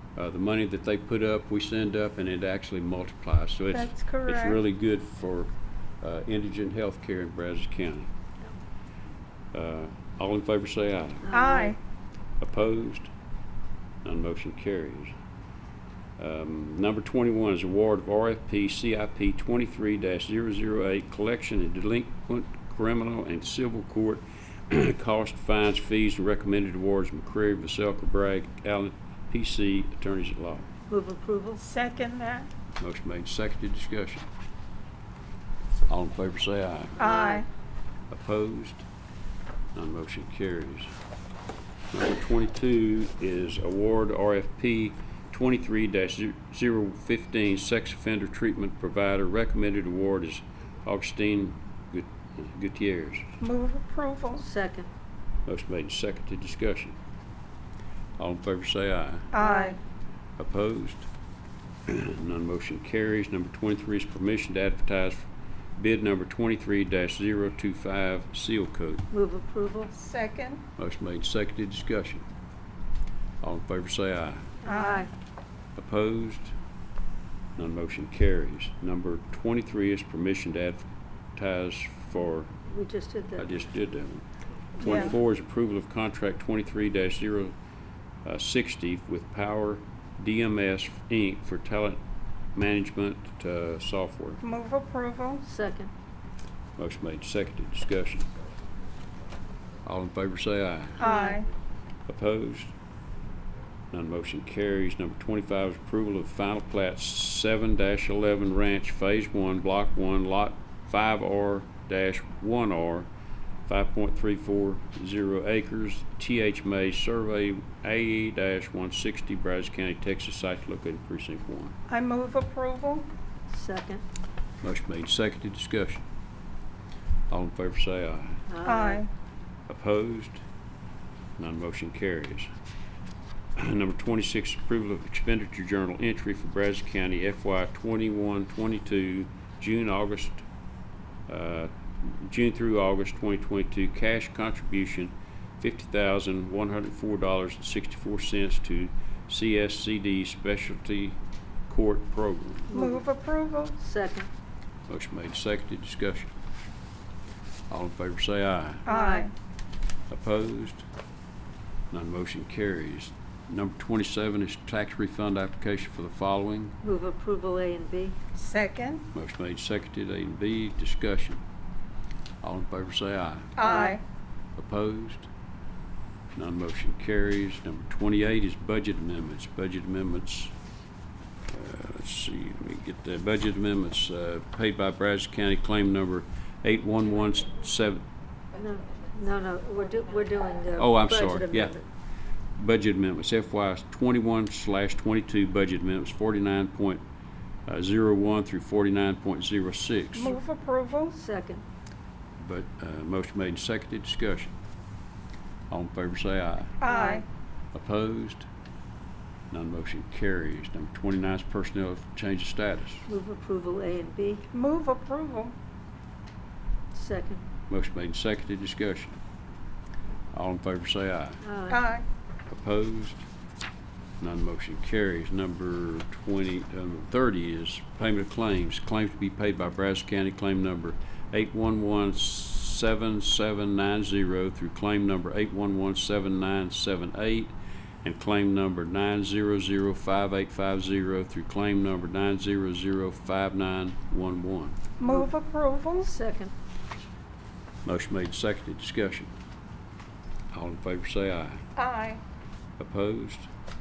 Uh, the money that they put up, we send up and it actually multiplies. So it's, That's it's correct. really good for, uh, indigent healthcare in Brazos County. Uh, all in favor say aye. Aye. Opposed? None motion carries. Um, Number 21 is award of RFP CIP 23-008 Collection and Delinquent Criminal and Civil Court Cost Fines Fees and Recommended Awards McCreary, Vasselka, Bragg, Allen, PC, Attorneys at Law. Move approval. Second that. Motion made, seconded, discussion. All in favor say aye. Aye. Opposed? None motion carries. Number 22 is award RFP 23-015 Sex Offender Treatment Provider. Recommended award is Augustine Gut- Gutierrez. Move approval. Second. Motion made and seconded. Discussion. All in favor say aye. Aye. Opposed? None motion carries. Number 23 is permission to advertise bid number 23-025 Seal Coat. Move approval. Second. Motion made, seconded, discussion. All in favor say aye. Aye. Opposed? None motion carries. Number twenty-three is permission to advertise for, We just did I that. just did that one. Yeah. Twenty-four is approval of contract twenty-three 60 with Power DMS Inc. for talent management, uh, software. Move approval. Second. Motion made, seconded, discussion. All in favor say aye. Aye. Opposed? None motion carries. Number 25 is approval of final plat 7-11 Ranch Phase 1, Block 1, Lot 5R-1R, 5.340 acres, TH May Survey E A-160, Brazos County, Texas, site located in precinct 1. I move approval. Second. Motion made, seconded, discussion. All in favor say aye. Aye. Opposed? None motion carries. Number 26, approval of expenditure journal entry for Brazos County FY 21-22, June, August, uh, June through August 2022, cash contribution $50,104.64 to CSCD Specialty Court Program. Move approval. Second. Motion made, seconded, discussion. All in favor say aye. Aye. Opposed? None motion carries. Number 27 is tax refund application for the following. Move approval A and B. Second. Motion made, seconded, A and B, discussion. All in favor say aye. Aye. Opposed? None motion carries. Number 28 is budget amendments. Budget amendments, uh, let's see, let me get the budget amendments uh, paid by Brazos County claim number 8117, No, no, no, we're do, we're doing the. Oh, I'm budget sorry, yeah. amendment. budget amendments, FY twenty-one slash twenty-two budget amendments, forty-nine point uh, zero one through forty-nine point zero six. Move approval. Second. But, uh, motion made and seconded, discussion. All in favor say aye. Aye. Opposed? None motion carries. Number twenty-nine is personnel change of status. Move approval A and B. Move approval. Second. Motion made and seconded, discussion. All in favor say aye. Aye. Opposed? None motion carries. Number 20, um, 30 is payment of claims. Claims to be paid by Brazos County, claim number 8117790 through claim number 8117978, and claim number 9005850 through claim number 9005911. Move approval. Second. Motion made, seconded, discussion. All in favor say aye. Aye. Opposed?